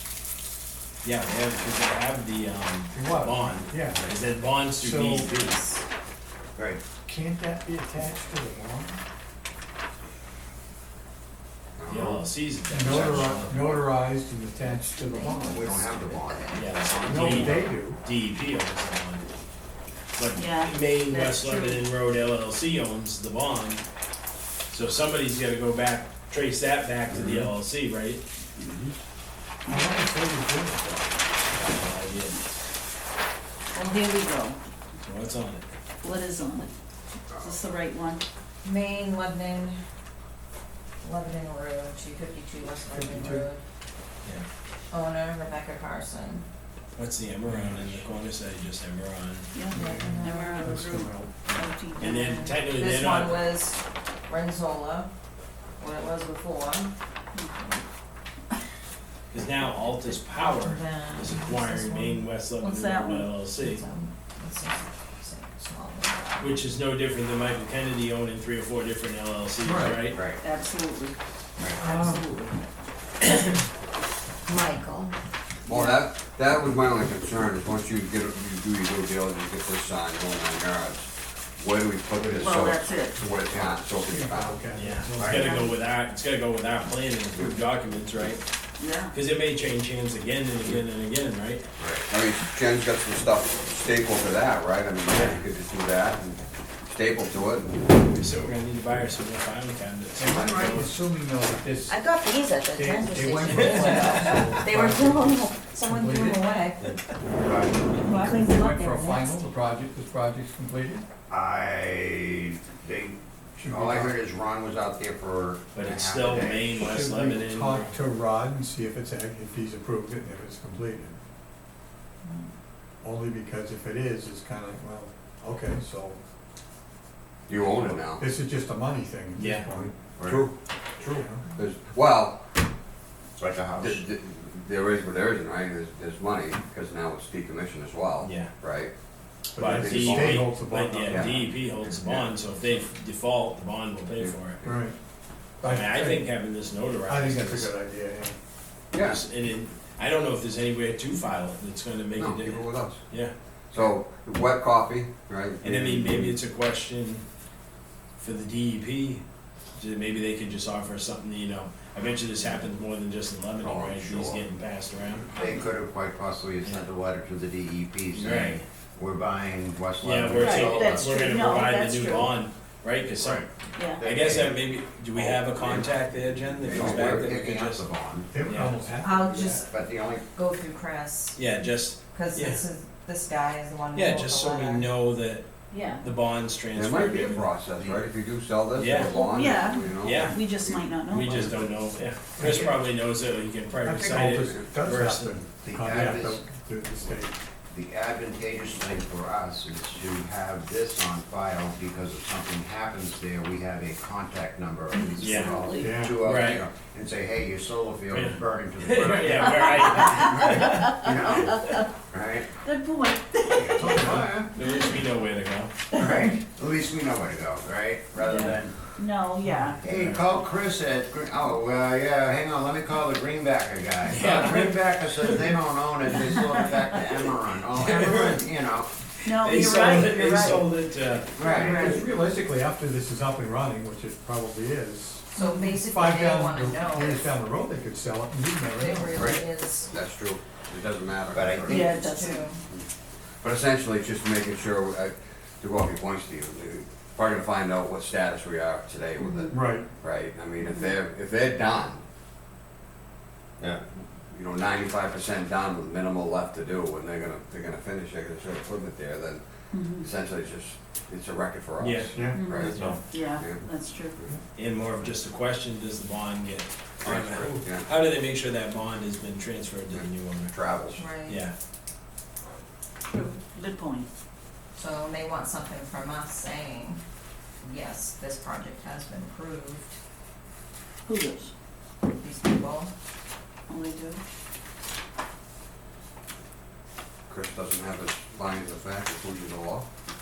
Yeah, they have, because they have the, um, What? bond. Yeah. Is that bonds through E So- DEP. Right. Can't that be attached to the warrant? The LLC's attached. Notari- Notarized and attached to the Oh, We warrant? don't have the bond. Yeah, E it's on No, DEP. they do. DEP owns the bond. Yeah, But Maine that's West Lebanon Road LLC owns the bond. So somebody's gotta go back, trace that back to the Mm-hmm. LLC, right? I wanna say they Uh, yeah. did it. well, here we go. So what's on it? What is on it? Is this the right one? Maine, Lebanon, Lebanon Road, two fifty-two West Lebanon 52. Road. Yeah. Owner Rebecca Carson. What's the Emeron in the corner, say just Emeron? Yeah, never on the group. OTW. And then technically they're This one not, was Renzola, what it was before. because now Altus Power Then is this acquiring one. Maine West What's that Lebanon one? Road LLC, It's, um, it's a- it's a small one. which is no different than Michael Kennedy owning three or four different LLCs, right? Right. Absolutely, Um, absolutely. Michael. Well, that, that was my only concern, is once you get, you do your due diligence, get this signed, go nine yards, where do we put this? Well, so that's it. So it's not, so it can be found. Yeah, Okay. it's gotta go with our, it's gotta go with our plan and approved documents, right? Yeah, Because it may change hands again and again and again, right? I mean, Jen's got some stuff stapled to that, right? I mean, yeah, you could just do that and staple to it. So we're gonna need to buy our silver filing cabinets. Am I right in assuming though that this, I got these at the they, transfer they went. station. They were thrown, someone threw them away. I cleaned They them went up, they for were a final, next. the project, this project's completed? I, they, Should all I we- heard is Ron was out there for. But it's half a still day. Maine West Should we Lebanon. talk to Rod and see if it's, act- if he's approved it and if it's completed? Only because if it is, it's kinda like, well, okay, so You own it now. this is just a money thing at Yeah. this point. True. True. There's, well, It's like a house. th- th- there is, but there isn't, right? There's, there's money, because now it's decommissioned as well. Yeah. Right? But But the it's- state DEP, holds the bond but on yeah, it. DEP holds the bond, so if they default, the bond will pay for it. Right. I mean, I think having this notarized. I think that's is- a good idea, yeah. Yeah. is- And it, I don't know if there's anywhere to file it that's gonna make No, a people difference. with us. Yeah, So, wet coffee, right? and I mean, maybe it's a question for the DEP, so maybe they could just offer something, you know, I bet you this happens more than just in Lebanon, Oh, right? These sure. getting passed around. They could have quite possibly have sent a letter to the DEP saying, Right. we're buying West Yeah, Lebanon. we're, Right, so, that's we're true. gonna No, provide that's the new true. bond, right? Cause some, yeah. I guess that maybe, do Oh, we have a contact there, Jen, that They comes don't back work that we Picking could up just? the bond, They would Yeah. almost have to I'll do that. just but the only, go through Chris, Yeah, just, cause this is, this guy is the one who yeah, wrote the just so we letter. know that Yeah, the bond's transferred. There might be a process, right? If you do sell this, Yeah. it's a bond, you Yeah. know? Yeah, we just might not know. we just don't know, yeah. Chris probably knows it, he can I probably think cite it. Altus does versus have to the contact Adventist- the, the state. the advantageous thing for us is to have this on file because if something happens there, we have a contact number. of these Yeah. people Absolutely. Yeah. To, uh, Right. you know, and say, hey, your solar field Yeah. is burning to the ground. Yeah, where I, You know, right? Good point. Yeah, at least we know where to go. Right, at least we know where to go, right? Rather Yeah. than No, yeah, Hey, call Chris at, Gre- oh, well, yeah, hang on, let me call the Greenbacker Yeah. guy. Yeah, Greenbacker says they don't own it, they sold it back to Emerald. Oh, Emerald, you know, no, They you're sold right, it, you're they right. sold it, uh, right. Because realistically, after this is up and running, which it probably is, So basically, five they down, wanna know years if down the road, they could sell it and you'd it never know. really is That's true. It doesn't matter. But I think- Yeah, it too. doesn't, But essentially, it's just making sure, uh, to what your point, Steve, we're probably gonna find out what status we are today with it, Right, right? I mean, if they're, if they're done, Yeah. you know, ninety-five percent done with minimal left to do, and they're gonna, they're gonna finish, they're gonna sort of put it there, then Mm-hmm. essentially it's just, it's a record for us. Yeah. yeah. Right? so, yeah, Yeah. that's true. and more of just a question, does the bond get? Transferred, yeah. How do they make sure that bond has been transferred to the new owner? Travels. Right. Yeah, Good point. So they want something from us saying, yes, this project has been approved, Who does? these people. Oh, they do? Chris doesn't have his findings of fact, including the law.